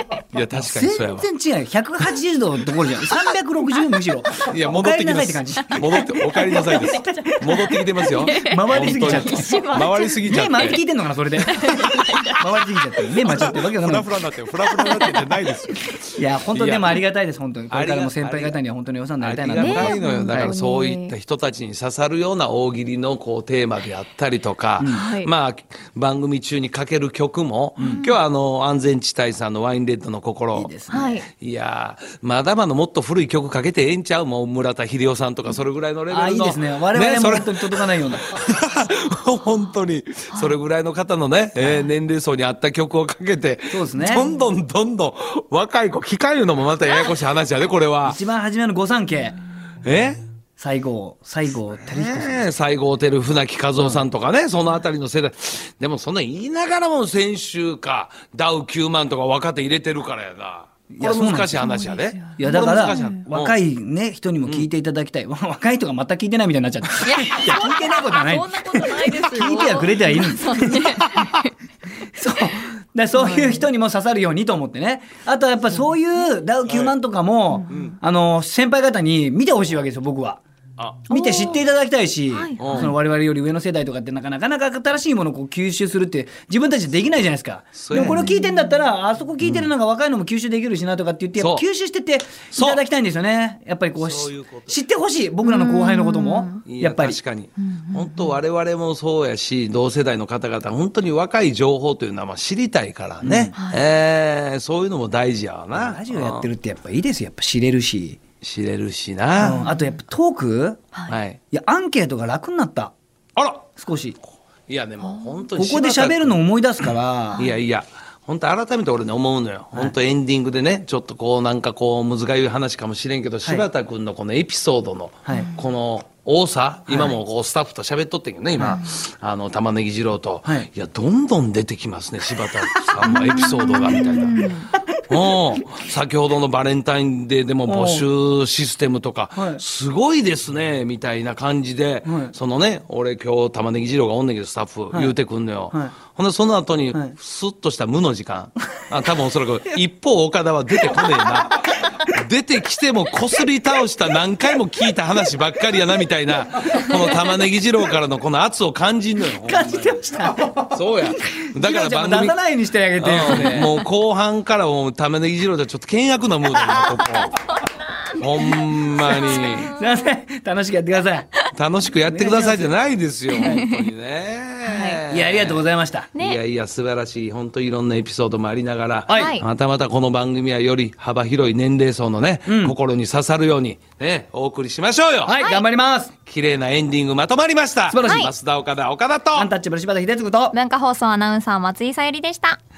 いや、確かにそうやわ。全然違うよ。180度のところじゃん。360むしろ。いや、戻ってきお帰りなさまいって感じす。。戻って、お帰りなさいです。 戻ってきてますよ。回りすぎちゃって本当に回りすぎちゃっ目て。回り聞いてんのかな、それで。回りすぎちゃって。目回っちゃってるわけだフもラんフ。ラになってる、フラフラになってるんじゃないですよ。いや、本当いやでもありがたいです、本当に。こあれりがからも先輩方には本当にお世話になありりがたいなと思いまたすいのよ。だからねそういった人たちに刺さるような大喜利のこうテーマであったりとか、はいまあ番組中にかける曲も、今日はあの安全地帯さんのワインレッドの心。いいですね。はい。いやー、まだまだもっと古い曲かけてええんちゃうもう村田秀夫さんとかそれぐらいのレベルの。あ、いいですね。我々ねもそれ本当に届かないような。 本当に、それぐらいの方のね、えー年齢層に合った曲をかけて、そうですねどんどんどんどん若い子、聞かれるのもまたややこしい話やで、これは。一番初めの御三家、え西郷、西郷照彦さん。ねえ、西郷輝、船木和夫さんとかね、そのあたりの世代。でもそんな言いながらも先週か、ダウ9万とか若手入れてるからやな。いこやれ難しい話やで。いや、だかこれら難しい話、若い。いね、人にも聞いていただきたい。若い人がまた聞いてないみたいになっちゃって。いや、聞いてないことはないそ。んなことないですよ。聞いてはくれてはいるんですそうねそう。でそういう人にも刺さるようにと思ってね。あとはやっぱそういうダウ9万とかも、あの、先輩方に見てほしいわけですよ、僕は。あ見て知っていただきたいし、はいはいその我々より上の世代とかってなかなかなか新しいものをこう吸収するって自分たちできないじゃないですか。そうでやもねこれを聞いてんだったら、あそこ聞いてるのが若いのも吸収できるしなとかって言って、やっぱそう吸収してっていただきたいんですよね。やっぱりこうしそういうこと知ってほしい、僕らの後輩のことも。いやっぱり。確かに、本当我々もそうやし同世代の方々本当に若い情報というのはまあ知りたいからね、えーそういうのも大事やわなラジオやってるってやっぱいいですよ。やっぱ知れるし。うん知れるしうな、んあとやっぱトークはいいや、アンケートが楽になった。あら少し。こいやでも本当にこで喋るの思い出すから。いやいや、本当改めて俺ね思うのよ。本当エンディングでね、ちょっとこうなんかこう難しい話かもしれんけど、柴田君のこのエピソードのはい、この多さ、今もこうスタッフと喋っとってんけどね、今、あの、玉ねぎ二郎とはい。いや、どんどん出てきますね、柴田さんのエピソードが、みたいな。うん先ほどのバレンタインデーでも募集システムとかは、いすごいですね、みたいな感じではい、そのね、俺今日玉ねぎ二郎がおんねんけど、スタッフい言うてくんのよはい。ほんで、その後にはい、スッとした無の時間。あ、多分おそらく、一方岡田は出てこねえな。出てきてもこすり倒した何回も聞いた話ばっかりやな、みたいな。この玉ねぎ二郎からのこの圧を感じんのよ。ほんま感にじてました。そうや。だからちゃ番んも組出さ。ないようにしてあげてよ、そうんれ。もう後半からもう玉ねぎ二郎じゃちょっと険悪なムードやな、ここ。ほんまに。すいません。楽しくやってください。楽しくやってくださいじゃないですよ、本当にね。いや、ありがとうごいざいました。ねいやいや、素晴らしい。本当いろんなエピソードもありながら、はいはいまたまたこの番組はより幅広い年齢層のね、心に刺さるように、ね、お送りしましょうよ。はい、頑張ります。綺麗なエンディングまとまりました。素晴らしいはい増田岡田岡田と、アンタッチャブル柴田秀嗣と。文化放送アナウンサー松井さゆりでした